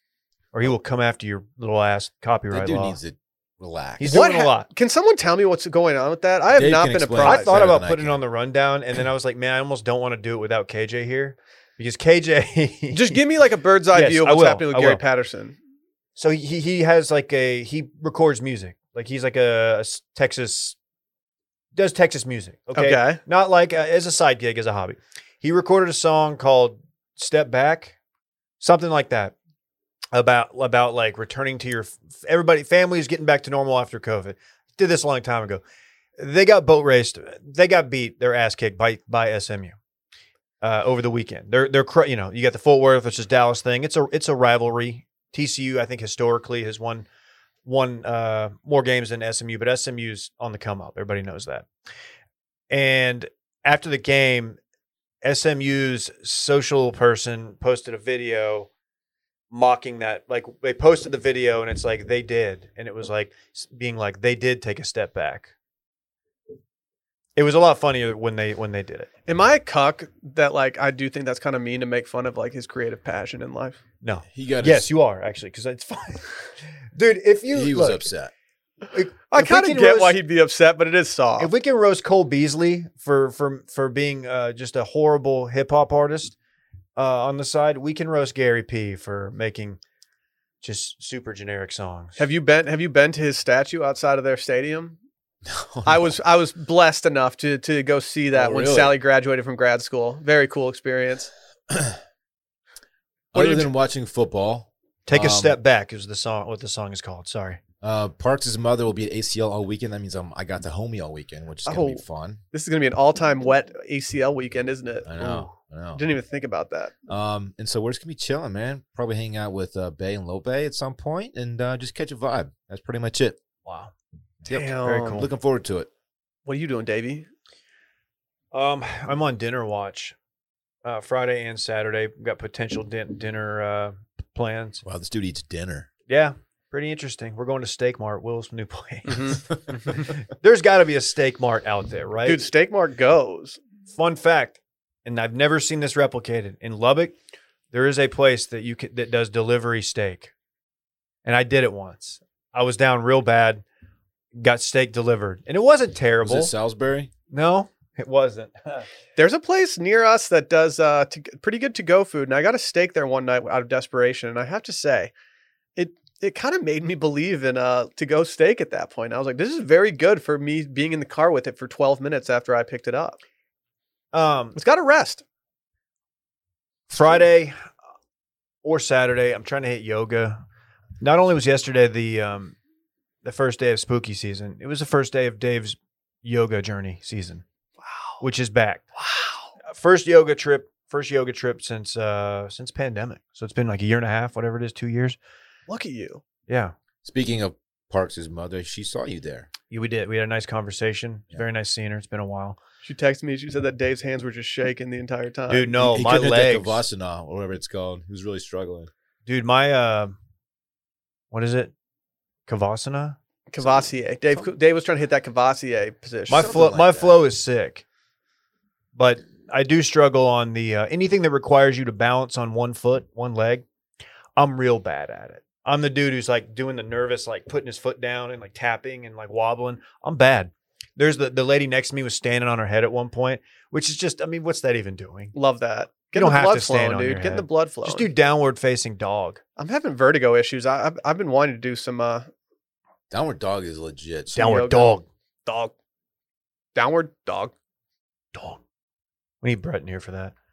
or he will come after your little ass That copyright dude law. needs to relax. He's What doing a ha- lot. Can someone tell me what's going on with that? I have Dave not can been explain. I apprised. thought better about than I putting it can. on the rundown, and then I was like, man, I almost don't want to do it without KJ here because KJ Just give me like a bird's eye Yes, view of I what's will. happening with I Gary will. Patterson. So he he has like a he records music. Like he's like a, a s- Texas does Texas music. Okay. okay. Not like uh as a side gig as a hobby. He recorded a song called Step Back, something like that. About about like returning to your f- everybody families getting back to normal after COVID. Did this a long time ago. They got boat raced. They got beat. Their ass kicked by by SMU uh, over the weekend. They're they're cr- you know you got the Fort Worth versus Dallas thing. It's a it's a rivalry. TCU I think historically has won won uh, more games than SMU, but SMU's on the come up. Everybody knows that. And after the game, SMU's social person posted a video mocking that like they posted the video and it's like they did and it was like s- being like they did take a step back it was a lot funnier when they when they did it Am I a cuck that like I do think that's kind of mean to make fun of like his cretive passion in life? no He got. Yes, his- you are actually, because it's fine, dude. If you he was look, upset. if- I if we kind of can get roast- why he'd be upset, but it is soft. If we can roast Cole Beasley for for for being uh, just a horrible hip hop artist uh, on the side, we can roast Gary P for making just super generic songs. have you been Have you been to his statue outside of their stadium? No, I was I was blessed enough to to go see that Oh, when really? Sally graduated from grad school. Very cool experience. What are Other you- than watching football, take a um, step back? Is the song what the song is called? Sorry, uh, Parks' mother will be at ACL all weekend. That means um, I got the homie all weekend, which is gonna Oh. be fun. This is gonna be an all time wet ACL weekend, isn't it? I know. I know. Didn't even think about that. Um, and so we're just gonna be chilling, man. Probably hang out with uh, Bay and Lope at some point, and uh, just catch a vibe. That's pretty much it. wow. Yep. Damn. Very cool. Looking forward to it. What are you doing, Davey? Um, I'm on dinner watch, uh, Friday and Saturday. We've got potential din- dinner uh, plans. Wow, this dude eats dinner. Yeah, pretty interesting. We're going to Steak Mart, Will's new place. There's got to be a Steak Mart out there, right? Mm-hmm. Dude, Steak Mart goes. Fun fact, and I've never seen this replicated in Lubbock. There is a place that you can, that does delivery steak, and I did it once. I was down real bad, got steak delivered, and it wasn't Was terrible. it Salisbury? no, it wasn't. There's a place near us that does uh, to, pretty good to go food, and I got a steak there one night out of desperation, and I have to say, it it kind of made me believe in uh to go steak at that point. I was like, this is very good for me being in the car with it for 12 minutes after I picked it up. um, It's got to rest. Friday uh, or Saturday. I'm trying to hit yoga. Not only was yesterday the um, the first day of spooky season, it was the first day of Dave's yoga journey season, Wow. which is back. Wow. First yoga trip, first yoga trip since uh since pandemic. So it's been like a year and a half, whatever it is, two years. Look at you. Yeah. Speaking of Parks' mother, she saw you there. Yeah, we did. We had a nice conversation. Yeah. Very nice seeing her. It's been a while. She texted me. She said that Dave's hands were just shaking the entire time. Dude, no, Uh, he my couldn't hit that legs. Kavasana, or whatever it's called. He was really struggling. Dude, my uh what is it? Kavasana? Cavassier. Dave, Something- Dave was trying to hit that Cavassier position. my something flow like my that. flow is sick but i do struggle on the uh, anything that requires you to balance on one foot one leg i'm real bad at it i'm the dude who's like doing the nervous like putting his foot down and like tapping and like wobbling i'm bad there's the, the lady next to me was standing on her head at one point which is just i mean what's that even doing Love that. Get don't the have blood to stand flowing, on dude. your Get the head. blood flowing. just do downward facing dog I'm having vertigo issues. I, I've, I've been wanting to do some uh, Downward dog is legit. Down- downward yoga. dog dog, downward dog. dog we need brett in here for that